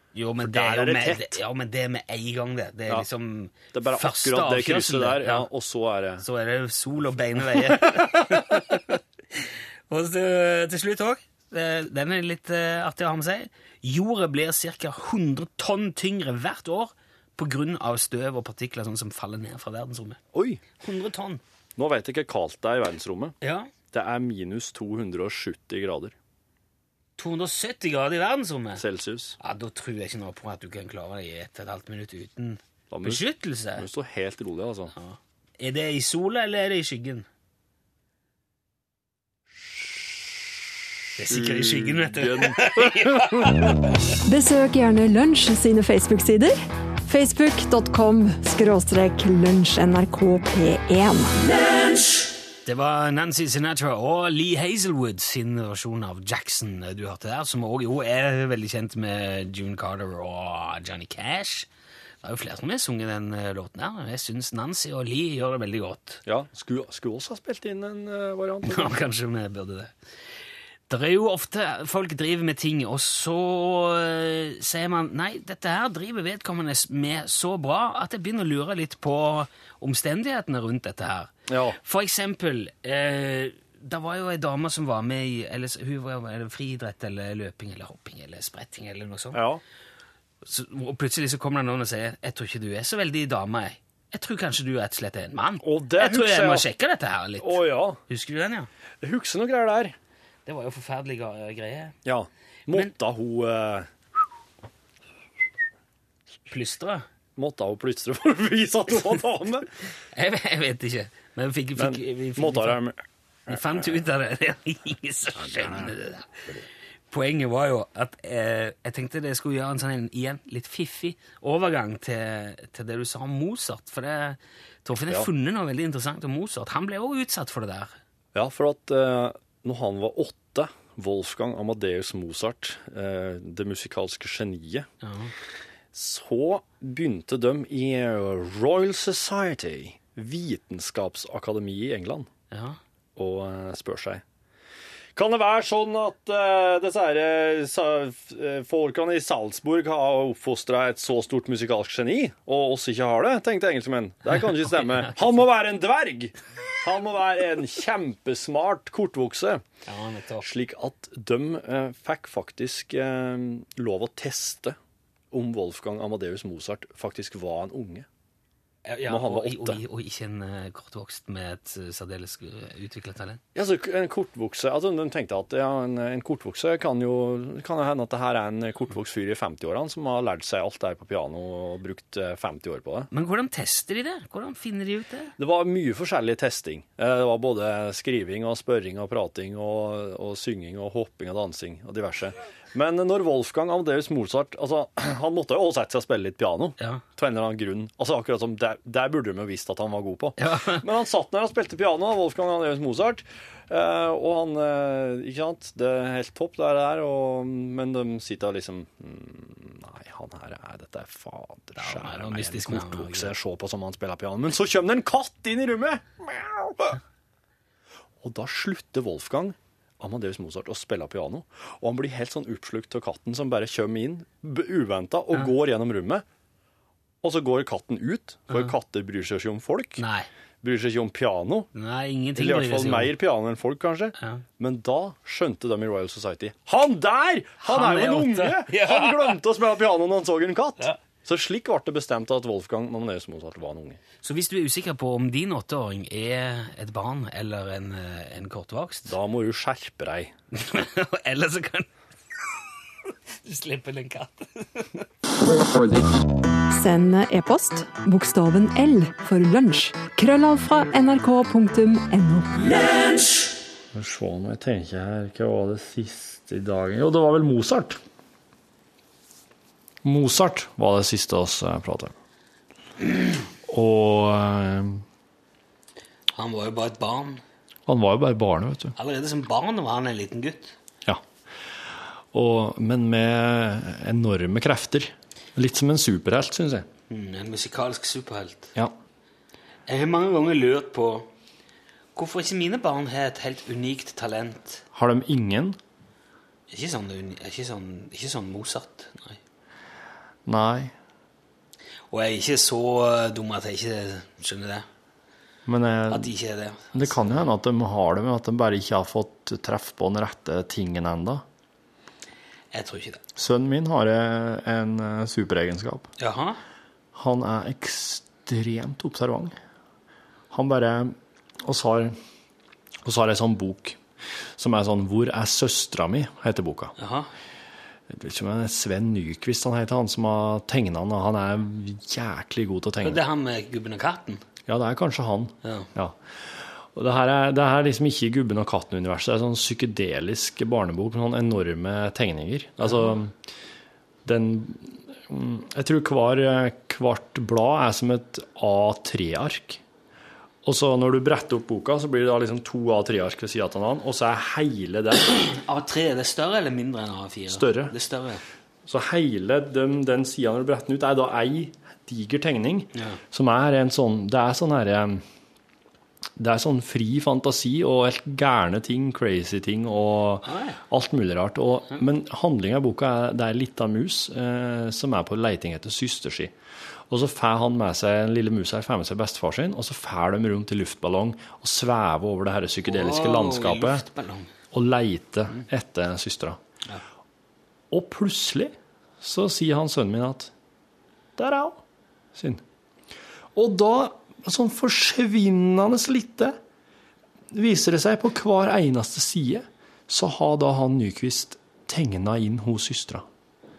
Jo, der men det er er jo det med, tett. ja, men det er med en gang, det. Det er Ja. liksom Det er bare første akkurat det avkjørsel, krysset der, ja, Ja. og så er det så er det sol og beine veier. og så, eh, til slutt òg, den er litt eh, artig å ha med seg. Jorda blir ca. 100 tonn tyngre hvert år pga. støv og partikler sånn som faller ned fra verdensrommet. Oi! 100 tonn. Nå veit jeg ikke hvor kaldt det er i verdensrommet. Ja. Det er minus 270 grader. 270 grader i verdensrommet, Celsius. ja, da tror jeg ikke noe på at du kan klare deg i ett og et halvt minutt uten Da må du- beskyttelse. Du står helt rolig, altså. Er det i sola, eller er det i skyggen? Det er sikkert i skyggen, vet du. Gønn. Besøk gjerne Lunsj sine Facebook-sider. Facebook.com skråstrek lunsjnrkp1. Det var Nancy Sinatra og Lee Hazelwood sin versjon av Jackson eh, du hørte der, som også jo er veldig kjent med June Carter og Johnny Cash. Det er jo flere som har sunget den eh, låten her, og jeg syns Nancy og Lee gjør det veldig godt. Ja, skulle, skulle også ha spilt inn en eh, variant. Ja, kanskje vi burde det. Det er jo ofte folk driver med ting, og så eh, sier man nei, dette her driver vedkommende s- med så bra at jeg begynner å lure litt på omstendighetene rundt dette her. Ja. For eksempel, eh, det var jo ei dame som var med i eller, s- hun var, var det friidrett eller løping eller hopping eller spretting eller noe sånt. Ja. Så, og plutselig så kommer det noen og sier jeg tror ikke du er så veldig dame, jeg. Jeg tror kanskje du rett og slett er en mann. Å, det jeg tror husker jeg må jeg. sjekke dette her litt. Å ja. Husker du den, ja? Jeg husker noen greier der. Det var jo forferdelige eh, greier. Ja. Men- Måtte hun eh, Plystre? Måtte hun plystre for å vise at hun var dame? Jeg, ve- jeg vet ikke. Men vi fikk, Men fikk, vi, fikk, måtte vi, hun fant, vi fant ut av det. Det er ingen som skjønner det der. Poenget var jo at eh, jeg tenkte det skulle gjøre en sånn en- igjen litt fiffig overgang til, til det du sa om Mozart. For det, Torfinn har Ja. funnet noe veldig interessant om Mozart. Han ble òg utsatt for det der. Ja, for at eh, når han var åtte, Wolfgang Amadeus Mozart, eh, det musikalske geniet, Ja. så begynte de i Royal Society, vitenskapsakademiet i England, Ja. å eh, spørre seg. Kan det være sånn at eh, disse her, eh, sa- f- eh, folkene i Salzburg har oppfostra et så stort musikalsk geni, og oss ikke har det? tenkte engelskmenn. Det kan ikke stemme. Han må være en dverg! Han må være en kjempesmart kortvokse. ja, nettopp. Slik at de eh, fikk faktisk eh, lov å teste om Wolfgang Amadeus Mozart faktisk var en unge. Ja, Når han var og, og, åtte. og ikke en eh, kortvokst med et eh, særdeles utvikla talent. Ja, så en kortvokse, altså De tenkte at ja, en, en kortvokse kan jo kan det hende at det her er en kortvokst fyr i 50-årene som har lært seg alt det her på piano og brukt eh, 50 år på det. Men hvordan tester de det? Hvordan finner de ut det? Det var mye forskjellig testing. Eh, Det var både skriving og spørring og prating og, og synging og hopping og dansing og diverse. Men når Wolfgang Amadeus Mozart altså, Han måtte jo også sette seg og spille litt piano. Ja. Til en eller annen grunn. Altså akkurat som Der, der burde de jo visst at han var god på. Ja. Men han satt der og spilte piano, Wolfgang Amadeus Mozart. eh, og han eh, Ikke sant? Det er helt topp, det her. er, og- Men de sitter og liksom mm, Nei, han her er Dette er fader Ja, nei, det var skjære meg en mystisk, men- kortvokse jeg se på som han spiller piano. Men så kommer det en katt inn i rommet! Og da slutter Wolfgang Amadeus Mozart å spille piano. Og han blir helt sånn oppslukt av katten som bare kommer inn uventa og går gjennom rommet. Og så går katten ut, for katter bryr seg ikke om folk. Nei. Bryr seg ikke om piano. Nei, ingenting Eller i hvert bryr fall seg om. mer piano enn folk, kanskje. Ja. Men da skjønte de i Royal Society Han der! Han, Han er jo er en åtte. unge! Ja. Han glemte å spille piano når han så en katt! Så slik ble det bestemt at Wolfgang Amadeus Mozart var en unge. Så hvis du er usikker på om din åtteåring er et barn eller en, eh, en kortvokst, Da må du skjerpe deg. eller så kan du slippe den katten. Send e-post bokstaven L for lunsj. Krøllav fra nrk.no. Skal vi se om jeg tenker her Hva var det siste i dagen? Jo, det var vel Mozart. Mozart var det siste oss eh, pratet om. Og eh, Han var jo bare et barn. han var jo bare barnet, vet du. Allerede som barn var han en liten gutt. Ja. Og, men med enorme krefter. Litt som en superhelt, syns jeg. Mm, en musikalsk superhelt. Ja. Jeg har mange ganger lurt på hvorfor ikke mine barn har et helt unikt talent. Har de ingen? Ikke sånn, uni- ikke sånn, ikke sånn Mozart, nei. Nei. Og jeg er ikke så eh, dum at jeg ikke skjønner det. Men At de eh, ikke er det. det kan jo hende at de har det, men at de bare ikke har fått treff på den rette tingen enda. Jeg tror ikke det. Sønnen min har eh, en eh, superegenskap. Jaha? Han er ekstremt observant. Han bare oss har, oss har ei sånn bok som er sånn 'Hvor er søstera mi?' heter boka. Jaha. Jeg vet ikke om det er Sven Nyquist han heter, han som har tegna den. og Han er jæklig god til å tegne. Det er han med gubben og katten. Ja, det er kanskje han. Ja. Og det her er, det her er liksom ikke Gubben og katten-universet. Det er sånn psykedelisk barnebok med sånne enorme tegninger. Altså, den mm, Jeg tror hver, hvert blad er som et A3-ark. Og så når du bretter opp boka, så blir det da liksom to A3-ark ved sida av hverandre, og så er hele den A3, er det større eller mindre enn A4? Større. Det er større. Så hele den, den sida når du bretter den ut, er da ei diger tegning Ja. som er en sånn Det er sånn herre Det er sånn fri fantasi og helt gærne ting, crazy ting og Ah, ja. alt mulig rart. Og, men handlinga i boka er det er ei lita mus eh, som er på leiting etter søster si. Og så får han med seg den lille musa her, får med seg bestefar sin, og så får de rundt i luftballong og svever over det her psykedeliske Wow, landskapet luftballong. og leite etter søstera. Og plutselig så sier han sønnen min at Der er hun! Sin. Og da, sånn forsvinnende lite, viser det seg på hver eneste side, så har da han Nyquist tegna inn hos søstera.